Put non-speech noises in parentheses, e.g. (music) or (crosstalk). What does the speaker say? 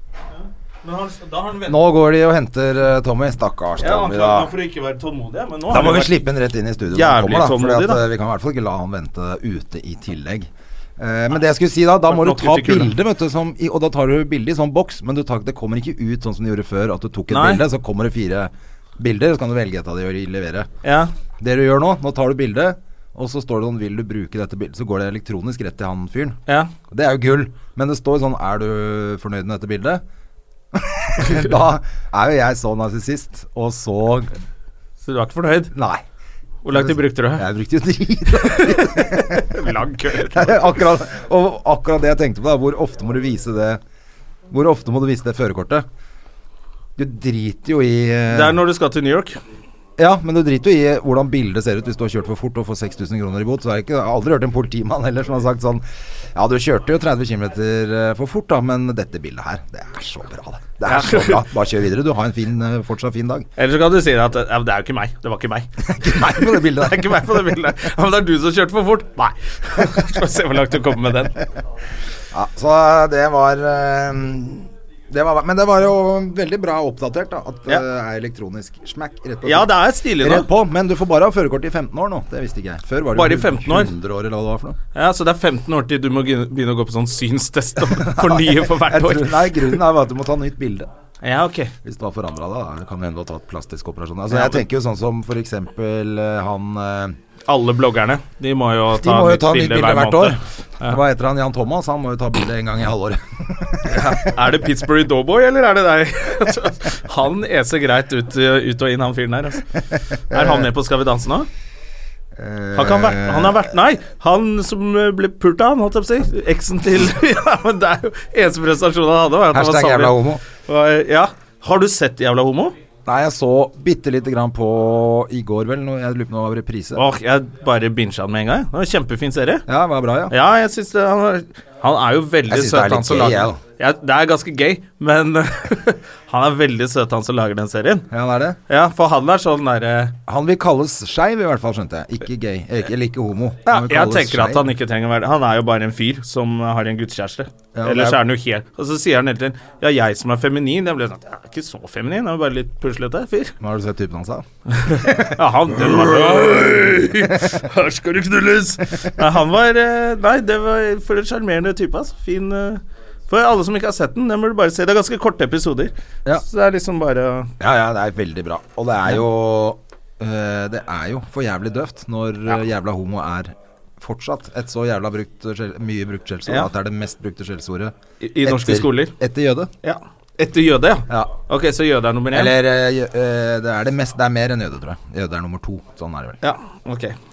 Men da har han Nå går de og henter eh, Tommy. Stakkars Tommy, da. for å ikke være tålmodig, men nå Da må vi slippe han rett inn i studio. når han Jævlig kommer, da, fordi tålmodig, at, da. eh, vi kan i hvert fall ikke la han vente ute i tillegg. Eh, men det jeg skulle si da, da må du Nok ta ut i kula. bilde, vet du, som, i, og da tar du bilde i sånn boks, men du tar, det kommer ikke ut sånn som du gjorde før, at du tok et Nei. bilde, så kommer det fire bilder, så kan du velge et av de og levere. Ja. Det du gjør nå, nå tar du bildet, og så står det sånn 'Vil du bruke dette bildet?' Så går det elektronisk rett til han fyren. ja. Det er jo gull, men det står sånn 'Er du fornøyd med dette bildet?' (laughs) da er jo jeg så narsissist, og så Så du var ikke fornøyd? Nei. Hvor lang tid brukte du? Jeg brukte jo drit. Lang kø. (laughs) akkurat, og akkurat det jeg tenkte på, da. Hvor ofte må du vise det Hvor ofte må du vise det førerkortet? Du driter jo i eh, Det er når du skal til New York. Ja, men du driter jo i hvordan bildet ser ut hvis du har kjørt for fort og får 6000 kroner i bot. Så er det ikke, jeg har aldri hørt en politimann heller som har sagt sånn Ja, du kjørte jo 30 km for fort, da, men dette bildet her, det er så bra, det. Det er så bra. Bare kjør videre. Du har en fin, eh, fortsatt fin dag. Eller så kan du si at ja, men 'det er jo ikke meg'. Det var ikke meg. Ikke meg på (laughs) det (laughs) Det bildet er der. ikke meg på det bildet. Ja, men det er du som kjørte for fort. (laughs) Nei. Skal vi se hvor langt du kommer med den. Ja, så det var eh, det var, men det var jo veldig bra oppdatert, da. At det Ja. er elektronisk. Smack, rett på. Ja, det er stilig nå. Rett på, men du får bare ha førerkort i 15 år nå. Det visste ikke jeg. Før var det Bare i jo 15 år? 100 år, eller hva det var for (laughs) noe. Ja, Så det er 15 år til du må begynne begynne å gå på sånn synstest og (laughs) fornye for hvert Jeg år. tror, nei, grunnen er bare at du må ta nytt bilde. Ja, ok. Hvis du har forandra deg, da kan det hende du har tatt plastisk operasjon. Altså, Ja, jeg tenker jo sånn som for eksempel eh, han eh, Alle bloggerne de må jo De ta, må jo nytt, ta nytt bilde bilde hver hvert år. måned. Det var etter han Jan Thomas, han må jo ta bilde en gang i halvåret. (laughs) Er det Pittsburgh Doughboy, eller er det deg? (laughs) han eser greit ut, ut og inn, han fyren der. Altså. Er han med på Skal vi danse nå? Har ikke (laughs) han, vært, han har vært Nei, han som eh, ble pult av, han, holdt jeg på å si. Eksen til (laughs) Ja, men det er jo eneste prestasjonen han hadde, var at han (laughs) var Hashtag jævla sammen. homo. Og, Ja. Har du sett Jævla homo? Nei, jeg så bitte lite grann på i går, vel. Noe, jeg lurer på om det var reprise. Åh, jeg bare bincha han med en gang. Det var en kjempefin serie. Ja, det var bra, ja. Ja, jeg syns det han, er- han er jo veldig Jeg synes det er søt, litt han som gay, lager jeg, da. ja, Det er ganske gay, men (laughs) han er veldig søt, han som lager den serien. Ja, det er det. Ja, for han er sånn derre Han vil kalles skeiv, i hvert fall, skjønte jeg. Ikke gay. eh, Ikke, eller ikke homo. ja, Han vil Jeg kalles tenker at skeiv. han ikke trenger å være det. Han er jo bare en fyr som har en gudskjæreste. Ja, det Ellers er- er han jo helt Og så sier han hele tiden 'ja, jeg som er feminin'. Jeg ble sånn Jeg er ikke så feminin, jeg er bare litt puslete fyr. Nå Har du sett typen hans, da? Ja, han den var «Oi, Her skal du knulles! Nei, han var eh, Nei, det var for en sjarmerende type, altså. Fin eh, For alle som ikke har sett den, den må du bare se. Det er ganske korte episoder. Ja. Så det er liksom bare å Ja, ja, det er veldig bra. Og det er jo eh, Det er jo for jævlig døvt når eh, jævla homo er fortsatt et så jævla brukt, skjell- mye brukt skjellsord Ja. at det er det mest brukte skjellsordet I, i norske etter- skoler. Etter jøde. Ja. Etter jøde, ja. Ja. Ok, så jøde er nummer én? Eller eh, jø- eh, det, er det, mest, det er mer enn jøde, tror jeg. Jøde er nummer to. Sånn er det vel. Ja, ok.